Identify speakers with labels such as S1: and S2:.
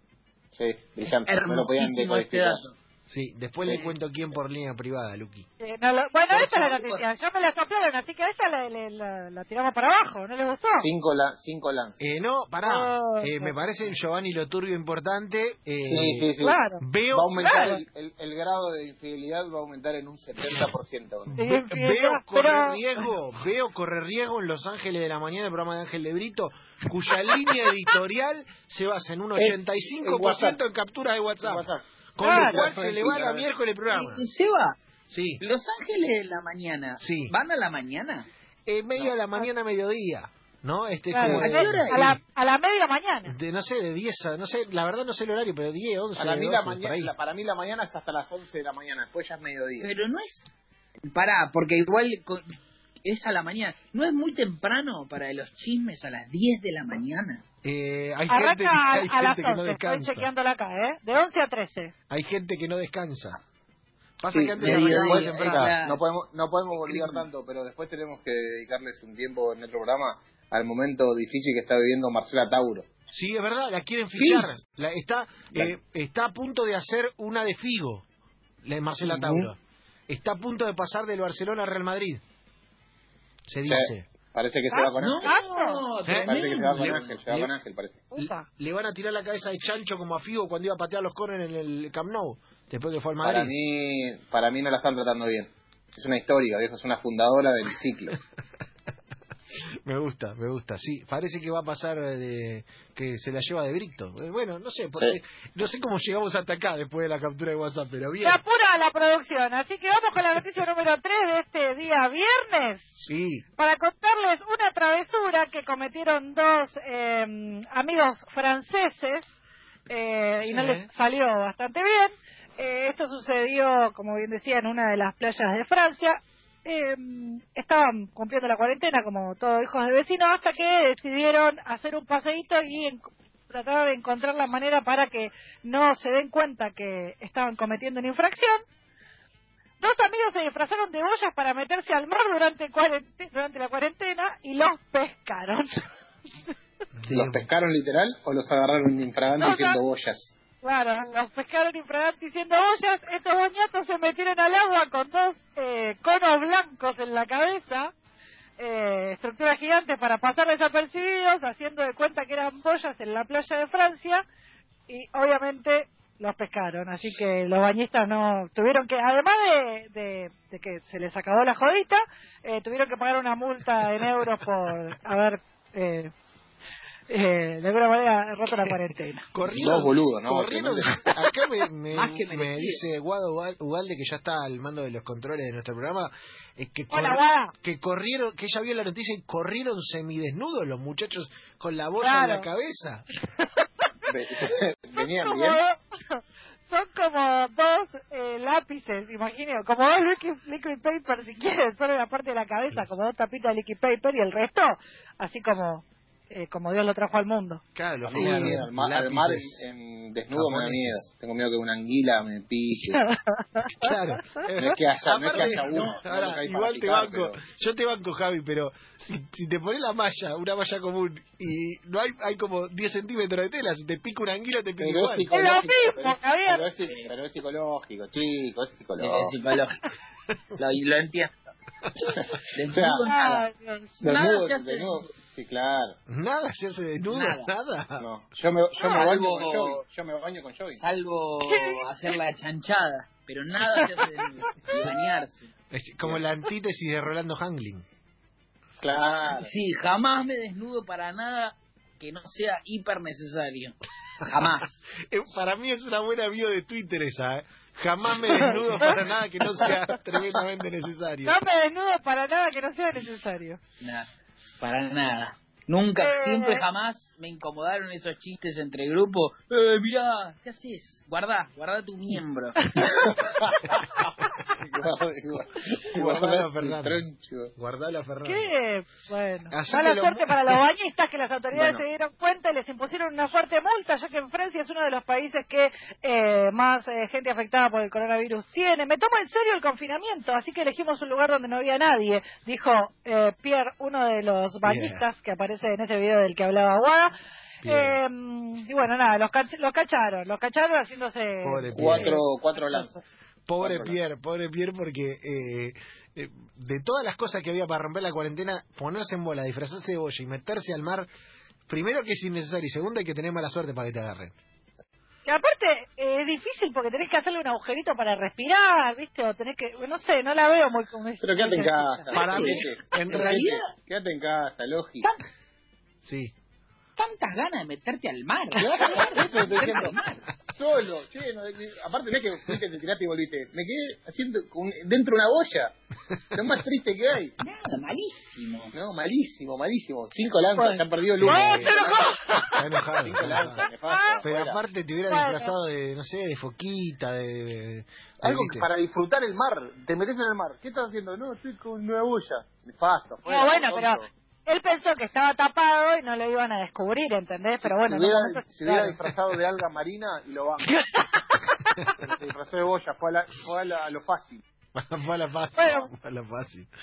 S1: Sí, brillante. No lo podían
S2: Hermosísimo este
S1: decodificar.
S2: dato.
S3: Sí, después
S1: Sí.
S3: le cuento quién por línea privada, Luqui.
S4: Eh, no lo- bueno, esta
S2: Por
S4: es la
S2: favor.
S4: noticia. Yo me la soplaron, así que esta la, la- la- la tiramos para abajo. ¿No le gustó?
S1: Cinco, la, cinco lanzas.
S3: Eh, no, pará.
S4: No,
S3: Eh,
S4: no.
S3: me parece Giovanni Loturbio importante. Eh,
S1: Sí, sí, sí.
S4: Claro.
S3: Veo,
S1: Va a aumentar
S4: Claro.
S1: el, el- el grado de infidelidad, va a aumentar en un 70%. con esto.
S4: Sí,
S3: Ve-
S4: sí,
S3: veo
S4: no,
S3: correr
S4: pero-
S3: riesgo, veo correr riesgo en Los Ángeles de la Mañana, el programa de Ángel de Brito, cuya línea editorial se basa en un
S1: Es
S3: 85% en captura de WhatsApp.
S1: WhatsApp.
S3: Con
S4: Ah, Claro.
S3: lo cual se le va la
S1: Claro.
S3: miércoles el programa.
S2: Y- y Seba,
S3: Sí,
S2: Los Ángeles de la mañana.
S3: Sí.
S2: ¿Van a la mañana?
S3: en medio eh, de la mañana, mediodía, ¿no? Este
S4: Claro,
S3: como
S2: ¿a
S3: de,
S2: qué hora?
S4: a, la, a la media mañana.
S3: de, no sé, de 10 a, no sé, la verdad no sé el horario, pero 10, 11,
S1: Para mí, la
S3: 12, por
S1: mañana,
S3: ahí.
S1: la- para mí la mañana es hasta las 11 de la mañana, después ya es mediodía.
S2: Pero no es... Pará, porque igual co- es a la mañana. ¿No es muy temprano para los chismes a las 10 de la mañana?
S3: Eh, hay gente,
S4: Arranca a,
S3: hay
S4: a las
S3: gente que no
S4: 11. Estoy
S3: descansa.
S4: chequeándola acá, ¿eh? De 11 a 13.
S3: Hay gente que no descansa. Pasa
S1: Sí,
S3: que antes
S1: sí,
S3: de la mañana
S1: después-
S3: iba
S2: temprano.
S1: claro,
S2: Claro.
S1: no podemos no podemos
S2: Sí.
S1: volver tanto, pero después tenemos que dedicarles un tiempo en el programa al momento difícil que está viviendo Marcela Tauro.
S3: Sí, es verdad, la quieren fichar.
S2: Sí.
S3: La- está, eh, está a punto de hacer una de Figo, la de Marcela
S1: Ujú.
S3: Tauro. Está a punto de pasar del Barcelona al Real Madrid. Se
S1: O
S3: dice.
S1: sea, parece que se va con
S2: No,
S1: Ángel.
S2: no,
S1: Parece que se va con
S3: Ah, ¿Eh? Le-
S1: Ángel, se va
S3: le-
S1: con Ángel, parece.
S4: Upa.
S3: Le van a tirar la cabeza de chancho como a Figo cuando iba a patear los corners en el Camp Nou, después que fue al Madrid.
S1: Para mí, para mí no la están tratando bien. Es una histórica, viejo, es una fundadora del ciclo.
S3: Me gusta, me gusta. Sí, parece que va a pasar de, que se la lleva de Bricto. Eh, Bueno, no sé, porque, no sé cómo llegamos hasta acá después de la captura de WhatsApp, pero bien.
S4: Se apura la producción, así que vamos con la noticia número 3 de este día viernes.
S3: Sí,
S4: para contarles una travesura que cometieron dos eh, amigos franceses eh, y no
S3: Sí.
S4: les salió bastante bien. Eh, esto sucedió, como bien decía, en una de las playas de Francia. Eh, estaban cumpliendo la cuarentena como todos hijos de vecinos hasta que decidieron hacer un paseíto y en- tratar de encontrar la manera para que no se den cuenta que estaban cometiendo una infracción. Dos amigos se disfrazaron de boyas para meterse al mar durante, cuarente- durante la cuarentena y los pescaron.
S1: ¿Los pescaron literal o los agarraron infragante
S4: No,
S1: diciendo
S4: no.
S1: boyas?
S4: claro, los pescaron infraganti diciendo boyas. Estos dos ñatos se metieron al agua con dos eh, conos blancos en la cabeza, eh, estructuras gigantes para pasar desapercibidos, haciendo de cuenta que eran boyas en la playa de Francia y obviamente los pescaron. Así que los bañistas no tuvieron que, además de, de- de que se les acabó la jodita, eh, tuvieron que pagar una multa en euros por haber... eh, eh, de alguna manera roto la cuarentena.
S3: Corrieron,
S1: Dos boludos, ¿no?
S3: corrieron- acá me, me-
S2: Más que
S3: me
S2: merecido.
S3: dice Guado Ubal- Ubalde, que ya está al mando de los controles de nuestro programa, eh, que, cor-
S4: Hola, Guada.
S3: que corrieron, que ella vio la noticia y corrieron semidesnudos los muchachos con la boya en
S4: Claro.
S3: la cabeza.
S1: Ve- Venían
S4: como
S1: bien.
S4: dos- son como dos eh, lápices, imagino, como dos liquid, liquid paper si quieren, solo la parte de la cabeza, como dos tapitas de liquid paper y el resto, así como eh, como Dios lo trajo al mundo.
S3: Claro, los
S1: A mí,
S3: jugadores,
S1: al, ma- al mar
S3: lápices.
S1: en, en desnudo me da
S3: japoneses.
S1: miedo. Tengo miedo que una anguila me pise.
S3: Claro.
S1: No es que haya- no es
S3: Aparte,
S1: que haya uno,
S3: no,
S1: no
S3: ahora,
S1: lo que hay para
S3: igual te
S1: picar,
S3: banco.
S1: pero-
S3: Yo te banco, Javi, pero si, si te pones la malla, una malla común, y no hay hay como 10 centímetros de tela, si te pica una anguila, te pica
S1: Pero es
S3: igual.
S1: psicológico.
S4: mismo,
S1: Pero,
S4: Javier.
S1: pero es, pero es psicológico, chico, es
S2: Es
S1: psicológico.
S2: psicológico. lo, lo entiendo. Lo
S1: O sea,
S2: entiendo nada.
S4: Ay, Dios.
S2: Nada
S1: Desnudo,
S2: se hace-
S1: desnudo. Sí, claro.
S3: Nada se hace desnudo,
S2: Nada.
S3: nada.
S2: Ah.
S1: No. Yo me, yo me
S2: No,
S1: baño
S2: algo-
S1: con jogging. Yo me baño con
S2: Ah.
S1: jogging.
S2: Salvo hacer la chanchada. Pero nada se hace desnudo. Y bañarse.
S3: Es como la antítesis de Rolando Hanglin.
S1: Claro.
S2: Sí, jamás me desnudo para nada que no sea hiper necesario. Jamás.
S3: Eh, Para mí es una buena bio de Twitter esa, ¿eh? Jamás me desnudo para nada que no sea tremendamente necesario.
S4: No me desnudo para nada que no sea necesario.
S2: Nada. Para nada. Nunca,
S4: Eh.
S2: siempre, jamás me incomodaron esos chistes entre grupos. Eh, mirá, ¿qué haces? Guardá, guardá tu miembro.
S1: Igual- igual-
S3: Guardala,
S1: igual-
S3: Fernando.
S1: troncho.
S3: Guardala, Fernando.
S4: ¿Qué? Bueno,
S3: Así
S4: mala
S3: que lo-
S4: suerte para los bañistas que las autoridades
S1: Bueno.
S4: se dieron cuenta y les impusieron una fuerte multa, ya que en Francia es uno de los países que eh, más eh, gente afectada por el coronavirus tiene. Me tomo en serio el confinamiento, así que elegimos un lugar donde no había nadie, dijo eh, Pierre, uno de los bañistas que aparece en ese video del que hablaba Guada.
S3: Pierre.
S4: Eh, y bueno, nada, los, cach- los cacharon, los cacharon haciéndose...
S3: Pobre Pierre.
S1: Cuatro, cuatro lanzas.
S3: Pobre
S1: Cuatro
S3: Pierre, pobre Pierre, porque eh, eh, de todas las cosas que había para romper la cuarentena, ponerse en bola, disfrazarse de boya y meterse al mar, primero que es innecesario y segundo hay que tener mala suerte para que te agarren.
S4: Que aparte eh, es difícil porque tenés que hacerle un agujerito para respirar, ¿viste? O tenés que, no sé, no la veo muy como es-
S1: Pero quédate en casa.
S3: Para mí,
S1: Enrique.
S3: en
S1: Enrique,
S2: realidad-
S1: Quédate en casa, lógico.
S2: Tan-
S3: Sí.
S2: tantas ganas de meterte al mar.
S1: Eso estoy diciendo. Solo, lleno. de- de- aparte, no es que fuiste, te tiraste y volviste. Me quedé haciendo con- dentro de una boya. Lo más triste que hay.
S2: Nada, malísimo.
S1: No, malísimo, malísimo. Cinco lanzas, se han perdido el
S4: ¡No, eh,
S1: humo.
S4: te lo
S3: Está enojado.
S1: Cinco
S3: está enojado.
S1: lanzas, nefasta,
S3: Pero
S1: afuera.
S3: aparte te hubiera
S4: Bueno.
S3: disfrazado de, no sé, de foquita, de... de- de-
S1: Algo que
S3: ¿viste?
S1: para disfrutar el mar. Te metes en el mar. ¿Qué estás haciendo? No, estoy con una boya. Nefasto.
S4: No,
S1: afuera,
S4: bueno, pero
S1: tonto.
S4: él pensó que estaba tapado y no lo iban a descubrir, ¿entendés? Pero bueno,
S1: se
S4: no,
S1: hubiera,
S4: nosotros-
S1: se hubiera
S4: claro.
S1: disfrazado de alga marina y lo banco. Pero se disfrazó de boya, fue a, la- fue a, la- a lo fácil.
S3: fue a la fácil.
S4: Bueno.
S3: Fue a la fácil.